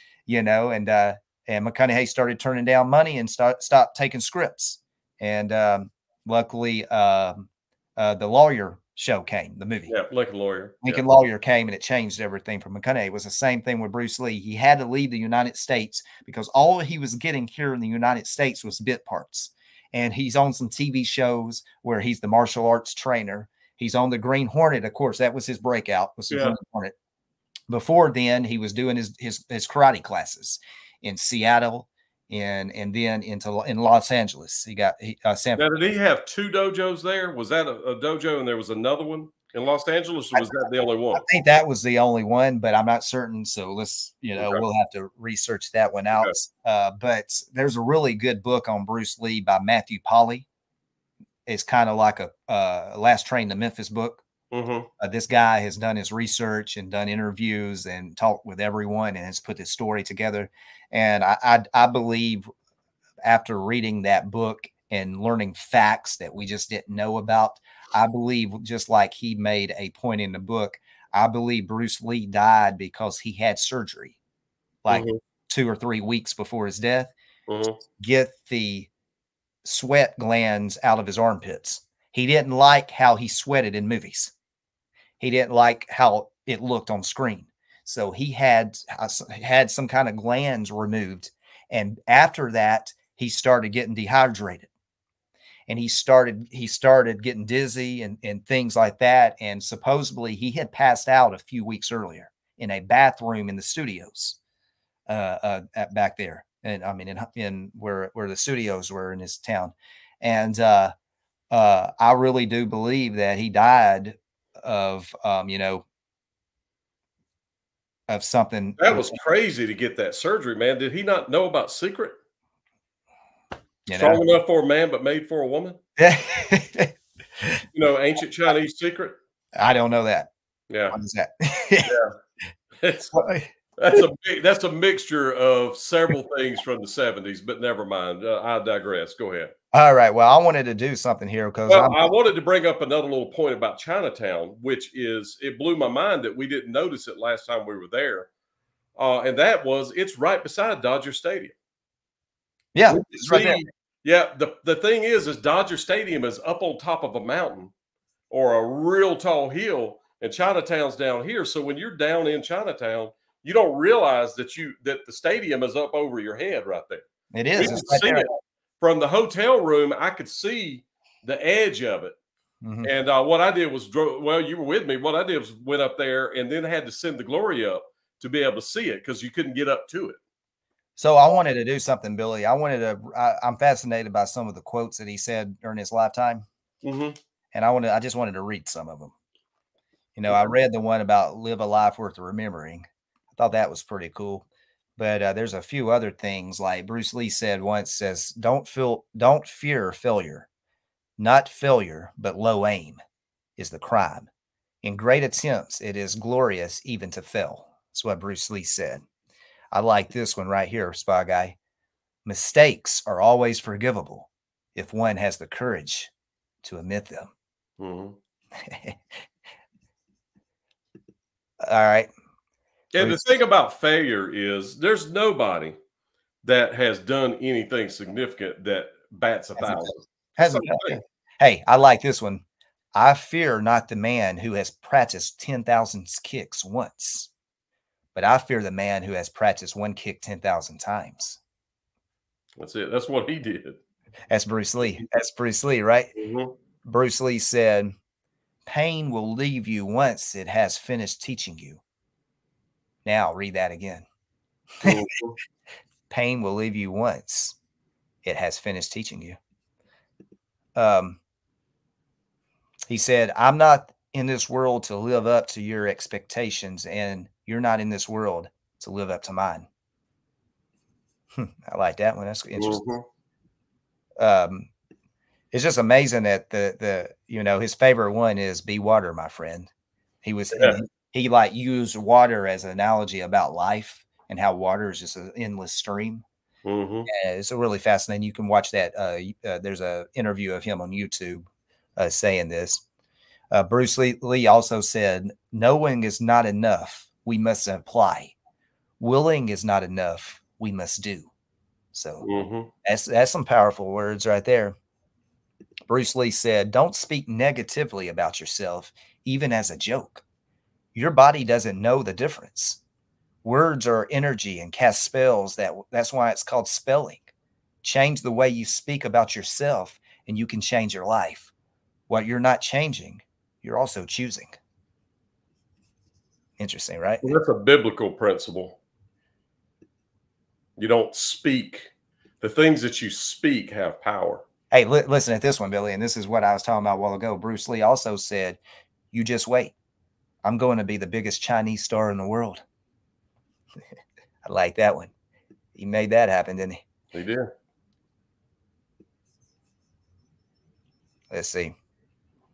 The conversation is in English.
you know, and uh, and McConaughey started turning down money and start stopped taking scripts. And um, luckily, um, uh, the lawyer show came, the movie. Yeah, Lincoln Lawyer. Yeah. Lincoln Lawyer came and it changed everything for McConaughey. It was the same thing with Bruce Lee. He had to leave the United States because all he was getting here in the United States was bit parts. And he's on some TV shows where he's the martial arts trainer. He's on the Green Hornet, of course. That was his breakout. Was the Yeah. Green Hornet. Before then, he was doing his his, his karate classes in Seattle and and then into in Los Angeles. He got he, uh, San Now, did he have two dojos there? Was that a, a dojo and there was another one in Los Angeles, or was that the only one? I think that was the only one, but I'm not certain. So let's, you know, Okay. we'll have to research that one out. Uh, but there's a really good book on Bruce Lee by Matthew Polly. It's kind of like a uh, Last Train to Memphis book. Mhm. Uh, this guy has done his research and done interviews and talked with everyone and has put this story together. And I, I, I believe after reading that book and learning facts that we just didn't know about, I believe just like he made a point in the book, I believe Bruce Lee died because he had surgery like Mhm. two or three weeks before his death Mhm. get the sweat glands out of his armpits. He didn't like how he sweated in movies. He didn't like how it looked on screen. So he had uh, had some kind of glands removed and after that he started getting dehydrated. And he started he started getting dizzy and, and things like that and supposedly he had passed out a few weeks earlier in a bathroom in the studios uh, uh at, back there and I mean in in where where the studios were in his town, and uh, uh, I really do believe that he died of um, you know of something That was crazy to get that surgery, man. Did he not know about secret? you Strong know. enough for a man, but made for a woman. Yeah. You know, ancient Chinese secret. I don't know that. Yeah, What is that? it's, that's a big, that's a mixture of several things from the seventies. But never mind. Uh, I digress. Go ahead. All right. Well, I wanted to do something here because Well, I wanted to bring up another little point about Chinatown, which is it blew my mind that we didn't notice it last time we were there, uh, and that was it's right beside Dodger Stadium. yeah, it's right there. Yeah, the, the thing is, is Dodger Stadium is up on top of a mountain or a real tall hill, and Chinatown's down here. So when you're down in Chinatown, you don't realize that you that the stadium is up over your head right there. It is. right there. it from the hotel room. I could see the edge of it. Mhm. And uh, what I did was, well, you were with me. What I did was went up there and then had to send the glory up to be able to see it because you couldn't get up to it. So I wanted to do something, Billy. I wanted to. I, I'm fascinated by some of the quotes that he said during his lifetime. Mm-hmm. and I wanted I just wanted to read some of them. You know, I read the one about live a life worth remembering. I thought that was pretty cool. But uh, there's a few other things like Bruce Lee said once says don't feel don't fear failure. Not failure, but low aim is the crime. In great attempts, it is glorious even to fail. That's what Bruce Lee said. I like this one right here, Spa Guy. Mistakes are always forgivable if one has the courage to admit them. Mm-hmm. All right. And the thing about failure is there's nobody that has done anything significant that bats a Hasn't thousand. Hasn't Same. Hey, I like this one. I fear not the man who has practiced 10,000 kicks once, but I fear the man who has practiced one kick 10,000 times. That's it. That's what he did. That's Bruce Lee. That's Bruce Lee, right? Mhm. Bruce Lee said, Pain will leave you once it has finished teaching you. Now, read that again. Pain will leave you once it has finished teaching you. Um, he said, I'm not in this world to live up to your expectations, and you're not in this world to live up to mine. Hmm, I like that one. That's interesting. Mhm. Um, it's just amazing that the the you know his favorite one is be water, my friend. He was Yeah. He, like used water as an analogy about life and how water is just an endless stream. Mhm. Yeah, it's really fascinating. You can watch that. Uh, uh, there's a interview of him on YouTube uh, saying this. Uh, Bruce Lee, Lee also said, "Knowing is not enough. We must apply. Willing is not enough. We must do." So Mhm. that's that's some powerful words right there. Bruce Lee said, "Don't speak negatively about yourself, even as a joke. Your body doesn't know the difference. Words are energy and cast spells. That that's why it's called spelling. Change the way you speak about yourself, and you can change your life. What you're not changing, you're also choosing. Interesting, right? Well, that's a biblical principle. You don't speak. The things that you speak have power. Hey, li- listen at this one, Billy, and this is what I was talking about a while ago. Bruce Lee also said, "You just wait. I'm going to be the biggest Chinese star in the world." I like that one. He made that happen, didn't he? He did. Let's see.